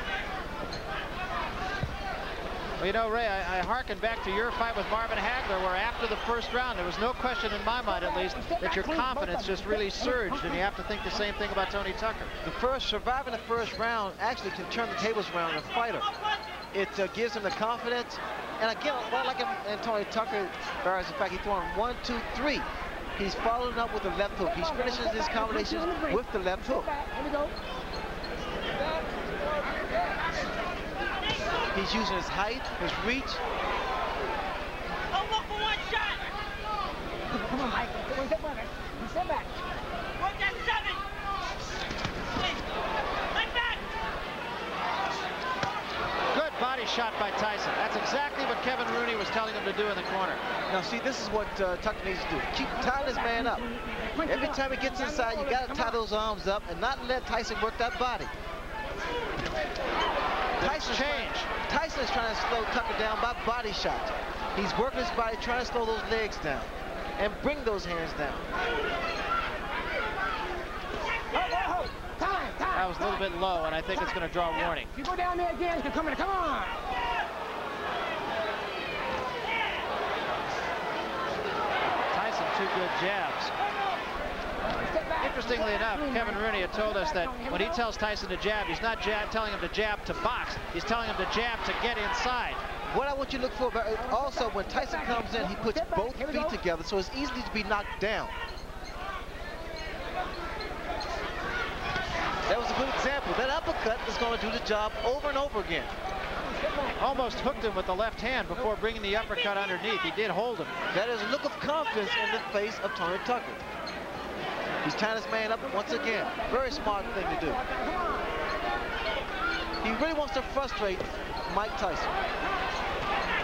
Well, you know, Ray, I, I harken back to your fight with Marvin Hagler, where after the first round, there was no question in my mind, at least, that your confidence just really surged, and you have to think the same thing about Tony Tucker. The first, surviving the first round actually can turn the tables around a fighter. It uh, gives him the confidence, And again, I like in Tony Tucker, Barry, is the fact he's throwing one, two, three. He's following up with the left hook. He's finishing his combinations with the left hook. Here we go. He's using his height, his reach. Oh, look for one shot. Come on, Mike. One step back. One step back. Work that seven. Please. Leg back. Good body shot by Tyson. That's exactly what Kevin Rooney was telling him to do in the corner. Now, see, this is what uh, Tucker needs to do. Keep tying his man up. Every time he gets inside, you got to tie those arms up and not let Tyson work that body. Tyson's change. Tyson's trying to slow Tucker down by body shots. He's working his body, trying to slow those legs down and bring those hands down. Oh, oh, oh. Time, time. That was a little bit low, and I think it's going to draw a warning. If you go down there again, you can come in. Come on. Tyson, two good jabs. Step back. Interestingly enough, Kevin Rooney had told us that when he tells Tyson to jab, he's not jab, telling him to jab to box. He's telling him to jab to get inside. What I want you to look for, but also when Tyson comes in, he puts both feet together, so it's easy to be knocked down. That was a good example. That uppercut is going to do the job over and over again. Almost hooked him with the left hand before bringing the uppercut underneath. He did hold him. That is a look of confidence in the face of Tony Tucker. He's tying his man up once again. Very smart thing to do. He really wants to frustrate Mike Tyson.